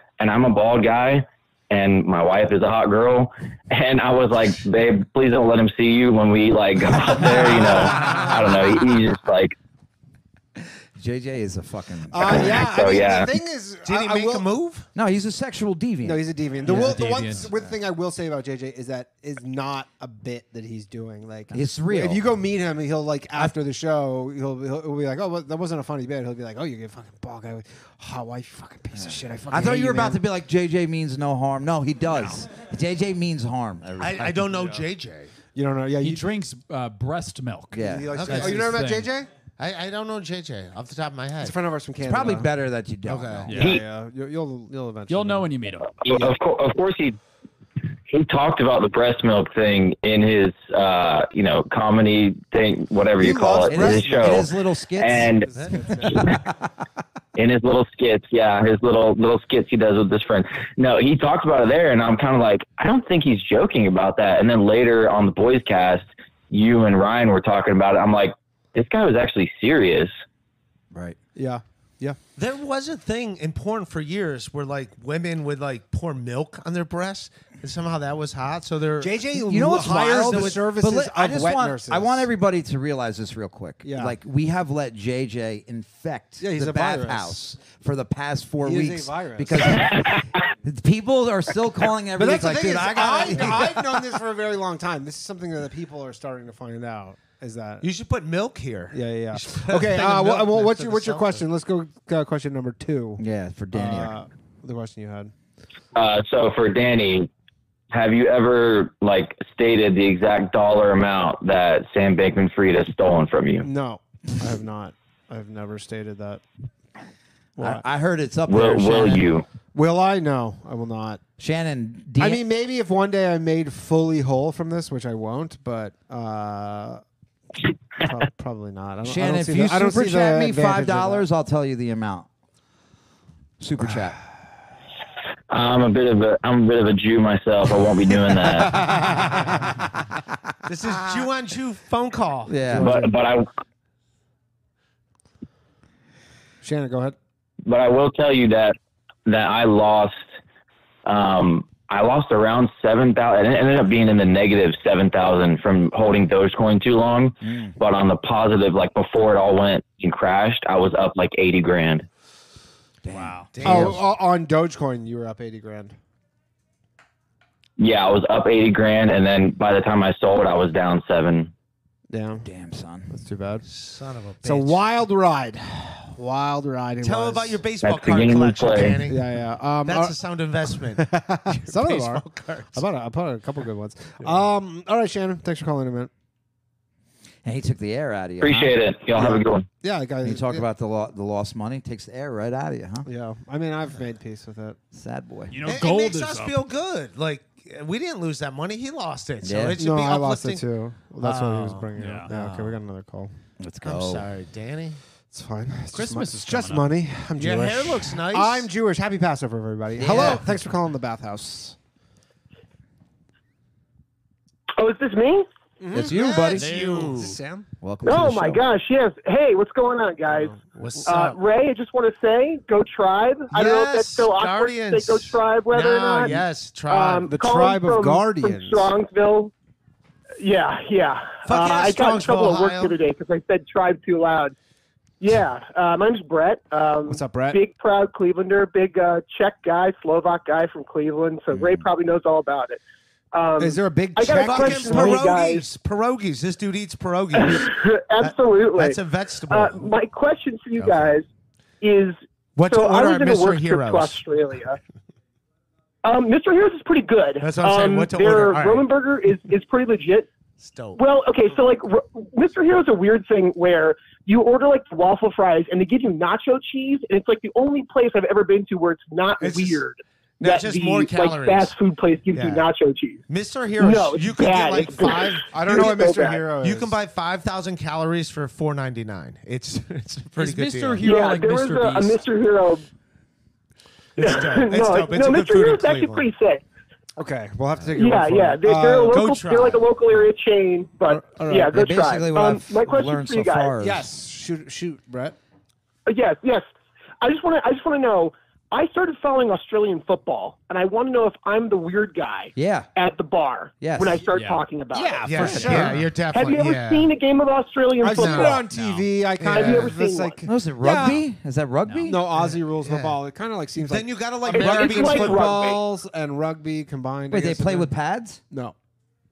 and I'm a bald guy, and my wife is a hot girl, and I was like, babe, please don't let him see you when we like go out there, you know, I don't know, he, he just like. JJ is a fucking. Uh, yeah. So, I mean, yeah. The thing is, Did he I- I make will- a move? no, he's a sexual deviant. No, he's a deviant. The, He's will, a the one deviant. s- one thing I will say about JJ is that is not a bit that he's doing. Like It's real. If you go meet him, he'll like after the show, he'll he'll, he'll be like, "Oh, well, that wasn't a funny bit." He'll be like, "Oh, you're a fucking ball guy, oh, why you fucking piece of shit." I fucking. I thought hate you were about man." to be like JJ means no harm. No, he does. JJ means harm. I, I don't know JJ. You don't know. Yeah, He you. drinks uh, breast milk. Yeah. he likes- Okay. Oh, you know his about thing. JJ? I, I don't know JJ off the top of my head. It's a friend of ours from Canada. Probably better that you don't. Okay. know. Yeah. Yeah, yeah. You'll you'll, you'll eventually. You'll know when you meet him. Of, co- of course, he he talked about the breast milk thing in his uh, you know comedy thing, whatever He you call loves it, in his breast milk. show, In his little skits? and in his little skits, yeah, his little little skits he does with his friend. No, he talked about it there, and I'm kind of like, I don't think he's joking about that. And then later on the boys cast, you and Ryan were talking about it. I'm like, this guy was actually serious. Right. Yeah. Yeah. There was a thing in porn for years where like women would like pour milk on their breasts, and somehow that was hot. So they're JJ You know what's hires wild? the But services let- I of just wet want, nurses. I want everybody to realize this real quick. Yeah. Like we have let JJ infect Yeah, he's the a virus. bathhouse for the past four He is a weeks virus. because people are still calling But every that's week the like, dude, thing. is, I I got. have known this for a very long time. This is something that the people are starting to find out. Is that you should put milk here. Yeah, yeah. You should put yeah. a Okay. thing Uh, of well, milk well, next what's to your the what's your seltzer. question? Let's go uh, question number two. Yeah, for Daniel. Uh, the question you had. Uh, so for Danny, have you ever like stated the exact dollar amount that Sam Bankman-Fried has stolen from you? No, I have not. I've never stated that. I, I heard it's up Will, there. will Shannon. you? Will I? No, I will not. Shannon, I mean, maybe if one day I made fully whole from this, which I won't, but uh, prob- probably not. I don't, I Shannon, don't if see you the, I don't super see chat the me advantage five of that. dollars, I'll tell you the amount. Super chat. I'm a bit of a I'm a bit of a Jew myself. I won't be doing that. This is Jew on Jew phone call. Yeah. but but I Shannon, go ahead. but I will tell you that that I lost um I lost around seven thousand. It ended up being in the negative seven thousand from holding Dogecoin too long. Mm. But on the positive, like before it all went and crashed, I was up like eighty grand. Wow. Oh, o- on Dogecoin, you were up eighty grand. Yeah, I was up eighty grand, and then by the time I sold, I was down seven. Damn, Damn, son. that's too bad. Son of a bitch. It's a wild ride. Wild ride. It Tell was. him about your baseball That's the card game we collection, play. Danny. Yeah, yeah. Um, That's uh, a sound investment. some of them baseball are. cards. I bought, a, I bought Oh, a couple good ones. Um, all right, Shannon. Thanks for calling in, man. And he took the air out of you. Appreciate it. Y'all have a good one. Yeah, the guy. Huh? You talk about the lo- the lost money takes the air right out of you, huh? Yeah, I mean, I've made peace with it. Sad boy. You know, It- it, gold makes is us up. feel good. Like we didn't lose that money; he lost it. So Yeah. it should No, be I lost uplifting. it too. Well, that's what he was Oh, bringing yeah. up. Yeah, okay, we got another call. Let's go. I'm sorry, Danny. It's fine. It's just mon- Christmas is it's just coming up. money. I'm Your Jewish. hair looks nice. I'm Jewish. Happy Passover, everybody. Hello. Thanks for calling the bathhouse. Oh, is this me? It's you, buddy. Mm-hmm. It's you. Sam. Welcome. to Oh the my show. gosh, yes. Hey, what's going on, guys? What's Uh, up? Ray, I just want to say, go tribe. I don't know if that's Yes, so awkward to Guardians. say go tribe, whether or no, not. yes, try. Um, The calling tribe of from- guardians. From Strongsville. Yeah, yeah. Fuck uh, yeah, I got in Strongsville, trouble at work Ohio. the other day because I said tribe too loud. Yeah, uh, my name's Brett. Um, What's up, Brett? Big proud Clevelander, big uh, Czech guy, Slovak guy from Cleveland. So Hmm. Ray probably knows all about it. Um, Is there a big I got a check? question Fucking question for you Slow- guys. pierogies, pierogies. This dude eats pierogies. absolutely. That's a vegetable. Uh, my question for you guys is: What's so what I are was in a Mr. work trip Heroes? to Australia. Um, Mr. Heroes is pretty good. That's what I'm saying. Um, What to their order? All right. Oh. Roman burger is is pretty legit. Stove. Well, okay, so like r- Mr. Heroes is a weird thing where you order like waffle fries and they give you nacho cheese, and it's like the only place I've ever been to where it's not It's just- weird no, that just the more like calories. fast food place gives you Yeah. nacho cheese. Mr. Heroes, No, it's you could bad. get like It's good. five. I don't know what It's so Mr. bad. Hero is. You can buy five thousand calories for four ninety nine. It's it's a pretty Is good Mr. deal. Hero yeah, like there Mr. was Beast? A, a Mr. Hero. It's dope. It's no, dope. It's no, a good Mr. food in Hero's actually Cleveland. pretty sick. Okay, we'll have to take your Yeah, word for yeah. it. They're, they're, Uh, a go local, they're like a try. local area chain, but All right. yeah, go Yeah, try. basically, what Um, I've my question learned for you so guys. Uh, far. is- yes, shoot, shoot, Brett. Yes, yes. I just want to. I just want to know. I started following Australian football, and I want to know if I'm the weird guy Yeah. at the bar Yes. when I start Yeah. talking about Yeah, it. Yeah, for sure. yeah, you're Have definitely. you ever yeah. seen a game of Australian I've seen football? it on TV. I kind Have you of ever it's seen like No, Oh, is it rugby? Is that rugby? no Aussie rules Yeah. football. It kind of like seems then like you gotta like American rugby It's like rugby. footballs and rugby combined. I Wait, they guess, play and with then- pads? no,